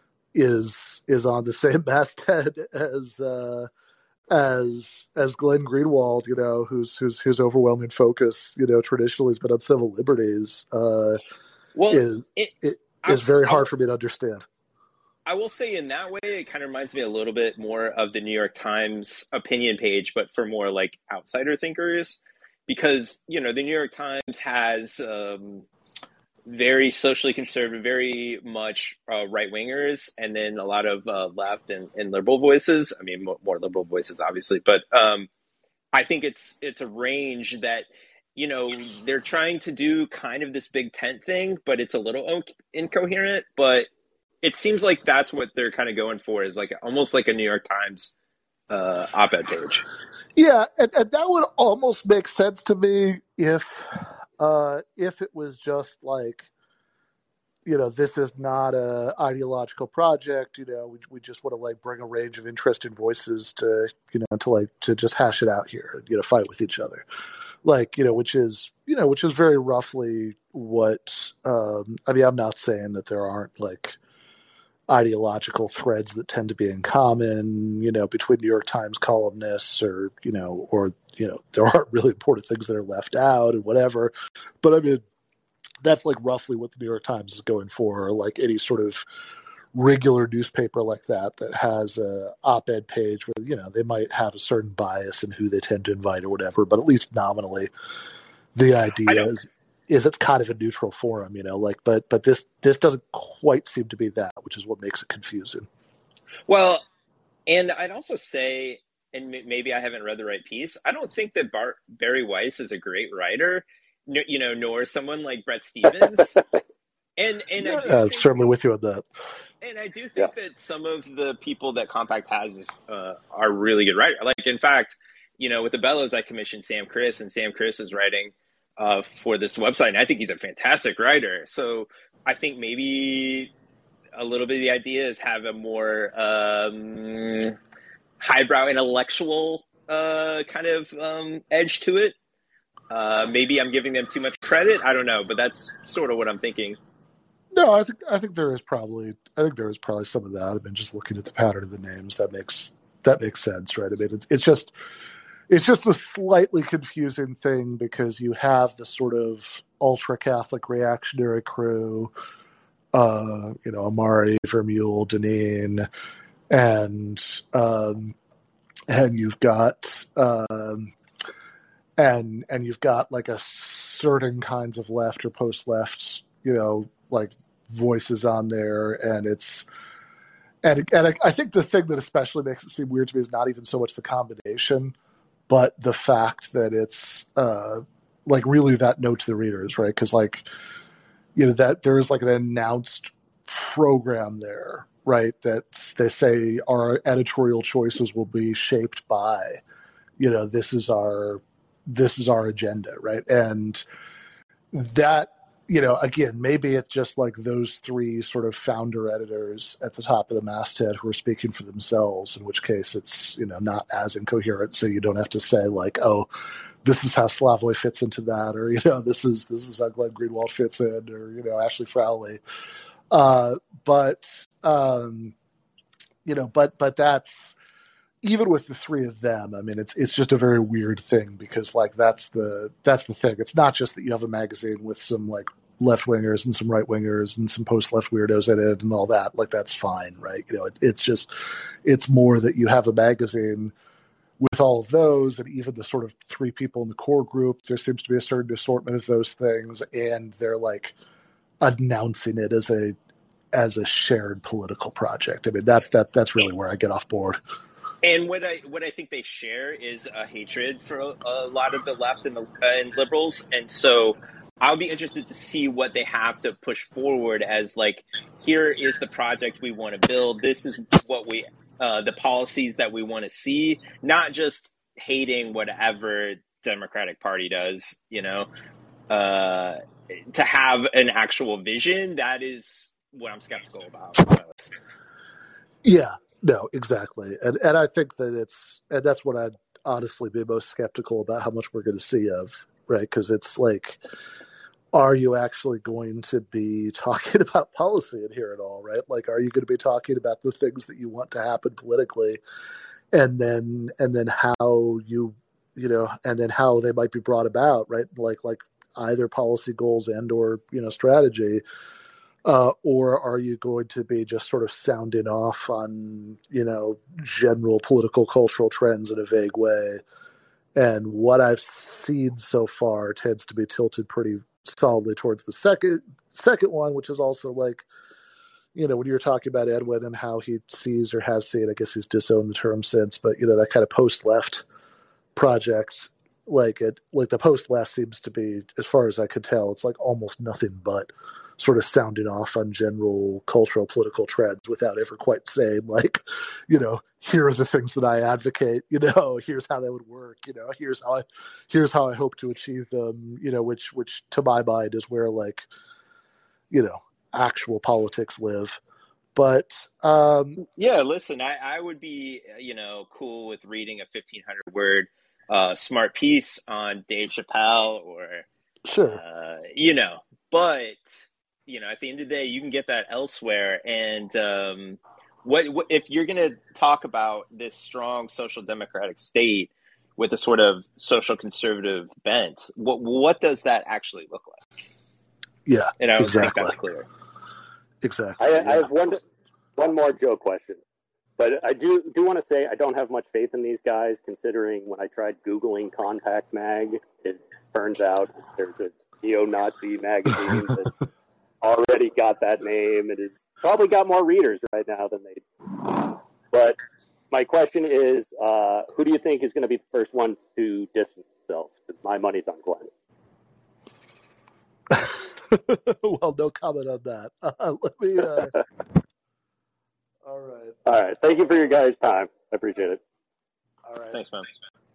is is on the same masthead as uh as as Glenn Greenwald, you know, whose whose whose overwhelming focus, you know, traditionally has been on civil liberties, uh, well, is it, it is very hard I, for me to understand. I I will say in that way, it kind of reminds me a little bit more of the New York Times opinion page, but for more like outsider thinkers, because you know the New York Times has um, very socially conservative, very much uh, right wingers, and then a lot of uh, left and, and, liberal voices. I mean, more, more liberal voices, obviously, but um, I think it's it's a range that you know they're trying to do kind of this big tent thing, but it's a little incoherent. But it seems like that's what they're kind of going for is like almost like a New York Times uh, op-ed page. Yeah, and, and that would almost make sense to me if uh, if it was just like you know this is not a ideological project you know we, we just want to like bring a range of interesting voices to you know to like to just hash it out here and you know fight with each other. Like you know which is you know which is very roughly what um i mean i'm not saying that there aren't like ideological threads that tend to be in common, you know, between New York Times columnists or, you know, or, you know, there aren't really important things that are left out and whatever. But I mean, that's like roughly what the New York Times is going for, or like any sort of regular newspaper like that that has a op-ed page where you know they might have a certain bias in who they tend to invite or whatever but at least nominally the idea is is it's kind of a neutral forum, you know, like but but this this doesn't quite seem to be that, which is what makes it confusing. Well, and I'd also say, and maybe I haven't read the right piece. I don't think that Bar- Bari Weiss is a great writer, you know, nor someone like Bret Stephens. and and yeah, I am certainly with you on that. And I do think yeah. that some of the people that Compact has is, uh, are really good writers. Like in fact, you know, with the Bellows, I commissioned Sam Kriss, and Sam Kriss is writing uh, for this website. And I think he's a fantastic writer. So I think maybe a little bit of the idea is have a more um, highbrow intellectual uh, kind of um, edge to it. Uh, maybe I'm giving them too much credit. I don't know, but that's sort of what I'm thinking. No, I think I think there is probably I think there is probably some of that. I've been just looking at the pattern of the names. That makes that makes sense, right? I mean, it's, it's just it's just a slightly confusing thing because you have the sort of ultra Catholic reactionary crew, uh, you know, Ahmari, Vermeule, Deneen, and um, and you've got um, and and you've got like a certain kinds of left or post left, you know, like voices on there, and it's and and I think the thing that especially makes it seem weird to me is not even so much the combination but the fact that it's uh, like really that note to the readers, right? Because like you know that there is like an announced program there, right? That they say our editorial choices will be shaped by, you know, this is our this is our agenda, right? And that you know, again, maybe it's just like those three sort of founder editors at the top of the masthead who are speaking for themselves, in which case it's, you know, not as incoherent. So you don't have to say like, oh, this is how Slavoj fits into that, or, you know, this is, this is how Glenn Greenwald fits in, or, you know, Ashley Frawley. Uh, but, um, you know, but, but that's, even with the three of them, I mean, it's it's just a very weird thing because like that's the that's the thing. It's not just that you have a magazine with some like left wingers and some right wingers and some post left weirdos in it and all that. Like that's fine, right? You know, it, it's just it's more that you have a magazine with all of those and even the sort of three people in the core group. There seems to be a certain assortment of those things, and they're like announcing it as a as a shared political project. I mean, that's that that's really where I get off board. And what I what I think they share is a hatred for a, a lot of the left and the uh, and liberals, and so I'll be interested to see what they have to push forward as like here is the project we want to build. This is what we uh, the policies that we want to see, not just hating whatever Democratic Party does. You know, uh, to have an actual vision that is what I'm skeptical about. Yeah, no, exactly, and and I think that it's and that's what I'd honestly be most skeptical about how much we're going to see of, right? Because it's like are you actually going to be talking about policy in here at all, right? Like, are you going to be talking about the things that you want to happen politically, and then and then how you you know, and then how they might be brought about, right? Like like either policy goals and or you know strategy. Uh, or are you going to be just sort of sounding off on, you know, general political cultural trends in a vague way? And what I've seen so far tends to be tilted pretty solidly towards the second second one, which is also like, you know, when you're talking about Edwin and how he sees or has seen, I guess he's disowned the term since, but you know, that kind of post left project, like it like the post left seems to be, as far as I could tell, it's like almost nothing but sort of sounding off on general cultural political trends without ever quite saying like you know here are the things that i advocate you know here's how that would work you know here's how i here's how i hope to achieve them you know which which to my mind is where like you know actual politics live. But um yeah listen i i would be you know cool with reading a 1500 word uh smart piece on dave chappelle or sure uh, you know but you know, at the end of the day, you can get that elsewhere. And um, what, what if you're going to talk about this strong social democratic state with a sort of social conservative bent? What what does that actually look like? Yeah, and I don't exactly. think that's clear. Exactly. I, yeah. I have one one more Joe question, but I do do want to say I don't have much faith in these guys, considering when I tried googling Compact Mag, it turns out there's a neo-Nazi magazine that's already got that name and has probably got more readers right now than they. But my question is, uh, who do you think is going to be the first ones to distance themselves? My money's on Glenn. well, no comment on that. Uh, let me. Uh... All right. All right. Thank you for your guys' time. I appreciate it. All right. Thanks, man.